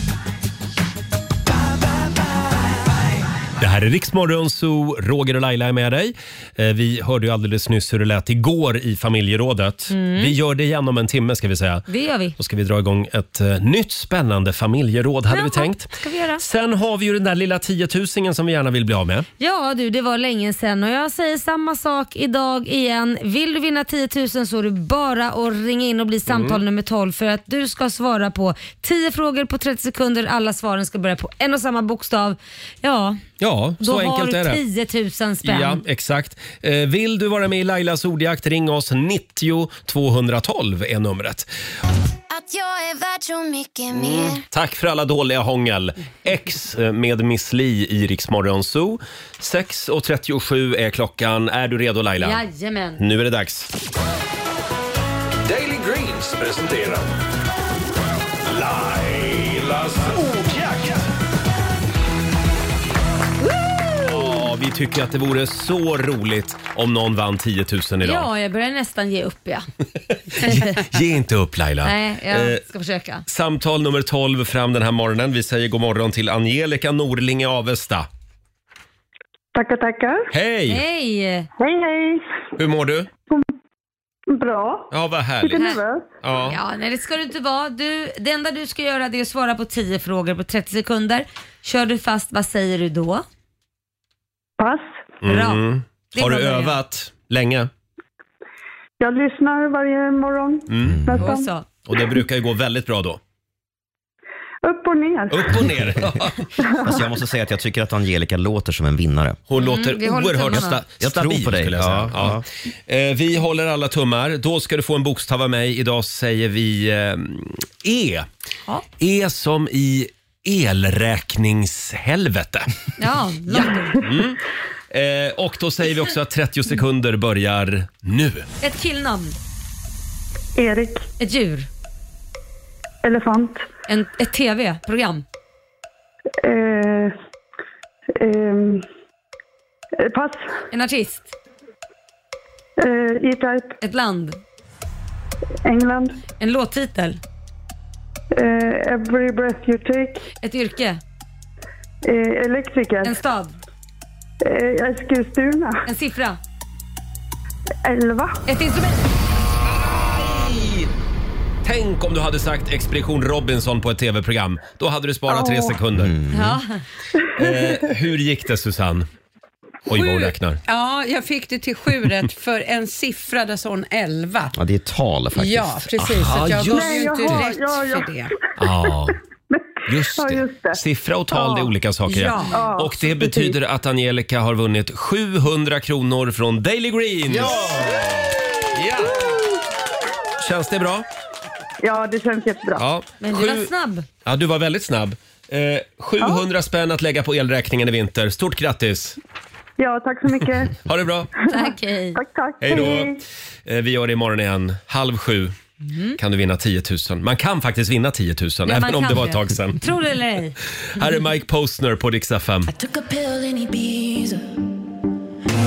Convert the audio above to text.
Det här är Riksmorgon Zoo, Roger och Laila är med dig. Eh, Vi hörde ju alldeles nyss hur det lät igår i familjerådet. Vi gör det igen om en timme ska vi säga. Mm. Det gör vi. Då ska vi dra igång ett eh, nytt spännande familjeråd hade Jaha, vi tänkt. ska vi göra. Sen har vi ju den där lilla tiotusingen som vi gärna vill bli av med. Ja du, det var länge sedan och jag säger samma sak idag igen. Vill du vinna 10 000 så är det bara att ringa in och bli samtal Mm. nummer 12 för att du ska svara på 10 frågor på 30 sekunder. Alla svaren ska börja på en och samma bokstav. Ja, Ja, då så har enkelt är det. du 10 000 spänn. Ja, exakt. Eh, Vill du vara med i Lailas ordjakt, ring oss. 90 212 är numret. Att jag är värd så mycket mer Tack för alla dåliga hångel. X eh, med Miss Li i Rix Morgon Zoo. 6.37 är klockan. Är du redo Laila? Jajamän. Nu är det dags. Daily Greens presenterar Lailas ordjakt. Ja, vi tycker att det vore så roligt om någon vann 10 000 idag. Ja, jag börjar nästan ge upp ja. Ge inte upp Laila. Nej, Eh, jag ska försöka. Samtal nummer 12 fram den här morgonen. Vi säger god morgon till Angelica Norling i Avesta. Tackar, tackar. Hej! Hej! Hej, hej. Hur mår du? Bra. Ja, vad Lite härligt. nervös. Ja. Ja, nej det ska du inte vara. Du, det enda du ska göra det är att svara på 10 frågor på 30 sekunder. Kör du fast, vad säger du då? Pass. Bra. Mm. Det är Har du bra början. övat länge? Jag lyssnar varje morgon. Mm. Och Nästan. så. Och det brukar ju gå väldigt bra då. Upp och ner. Upp och ner. Mm, Alltså jag måste säga att jag tycker att Angelica låter som en vinnare. Hon låter vi håller oerhört tummarna. sta- Jag tror stabil på dig. skulle jag säga. Ja, Eh, Vi håller alla tummar. Då ska du få en bokstav av mig. Idag säger vi eh, E. Ja. E som i elräkningshelvete. Ja, långt. Eh, och då säger vi också att 30 sekunder börjar nu. Ett killnamn. Erik. Ett djur. Elefant. En, ett tv-program. Eh, ehm, eh, pass. En artist. Eh, E-Type. Ett land. England. En låttitel. Eh, every breath you take. Ett yrke. Eh, elektriker. En stad. Eh, Eskilstuna. En siffra. Elva. Ett instrument. Tänk om du hade sagt Expedition Robinson på ett tv-program. Då hade du sparat tre sekunder. Ja. Eh, hur gick det Susanne? Oj, vad hon räknar. Ja, jag fick det till sju rätt för en siffra, där sån 11. Ja, det är tal faktiskt. Ja, precis. Aha, så att jag gav just ju inte det. rätt Ja, ja. för det. Ja, just Ja, just det. det. Siffra och tal det är olika saker. Ja. Ja. Och det betyder att Angelica har vunnit 700 kronor från Daily Green. Ja! Känns det bra? Ja, det känns jättebra. Ja. Men du var Sju- snabb. Ja, du var väldigt snabb. Eh, 700 spänn att lägga på elräkningen i vinter. Stort grattis! Ja, tack så mycket. Ha det bra! Tack, hej. tack, tack. Hej då! Eh, vi gör det imorgon igen. Halv sju kan du vinna 10 000. Man kan faktiskt vinna 10 000, man även om kan det var det. ett tag sedan. Tror det eller ej. Här är Mike Postner på Dix FM. Took a pill in Ibiza.